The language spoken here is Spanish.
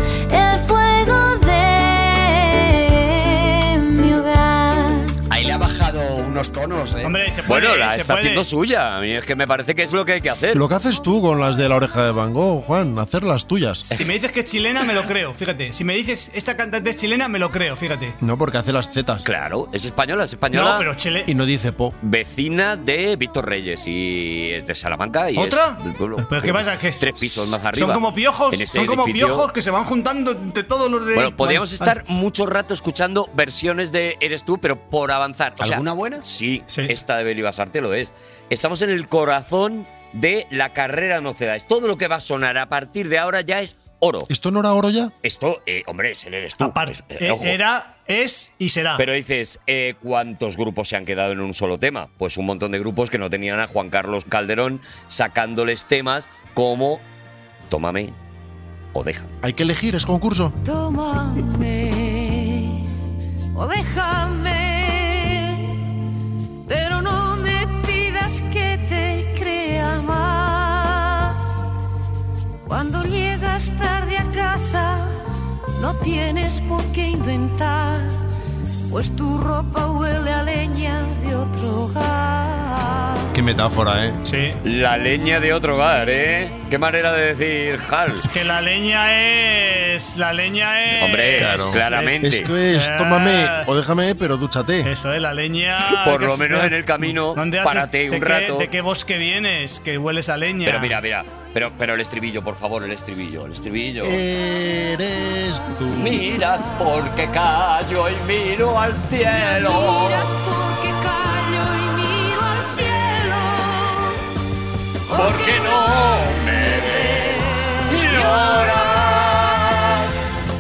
el fuego de mi hogar. Ahí le ha bajado unos los tonos, ¿eh? Hombre, se puede, Bueno, la se está puede. haciendo suya. A mí es que me parece que es lo que hay que hacer. Lo que haces tú con las de la oreja de Van Gogh, Juan, hacer las tuyas. Si me dices que es chilena, me lo creo, fíjate. Si me dices esta cantante es chilena, me lo creo, fíjate. No, porque hace las zetas. Claro, es española, es española. No, pero chile. Y no dice po. Vecina de Víctor Reyes y es de Salamanca. Y es ¿Otra? del pueblo. Pero ¿qué pasa? Que tres pisos más arriba. Son como piojos, En ese son como edificio- piojos que se van juntando de todos los de. Bueno, podríamos Vale, estar mucho rato escuchando versiones de Eres tú, pero por avanzar. O sea, ¿Alguna buena? Sí, Sí. esta de Beli Basarte lo es. Estamos en el corazón de la carrera de mocedades. Todo lo que va a sonar a partir de ahora ya es oro. ¿Esto no era oro ya? Esto, eh, hombre, es el Eres tú. vale. Aparte, Es- eh, eh, ojo. era, es y será. Pero dices, eh, ¿cuántos grupos se han quedado en un solo tema? Pues un montón de grupos que no tenían a Juan Carlos Calderón sacándoles temas como Tómame o Déjame. Hay que elegir, es concurso. Tómame o déjame, pero no me pidas que te crea más. Cuando llegas tarde a casa, no tienes por qué inventar, pues tu ropa huele a leña de otro hogar. Qué metáfora, ¿eh? Sí. La leña de otro hogar, ¿eh? Qué manera de decir Hal. Que la leña es. La leña es. Hombre, Claro. claramente. Es que es, tómame o déjame, pero dúchate. Eso Ah. es la leña. Por que lo es- menos en el camino, ¿Dónde haces- párate de un qué- rato. ¿De qué bosque vienes? Que hueles a leña. Pero mira, mira. Pero, pero el estribillo, por favor, el estribillo, el estribillo. Eh. Eres tú. Miras porque callo y miro al cielo. Miras porque callo y miro al cielo. Porque no me ves llorar.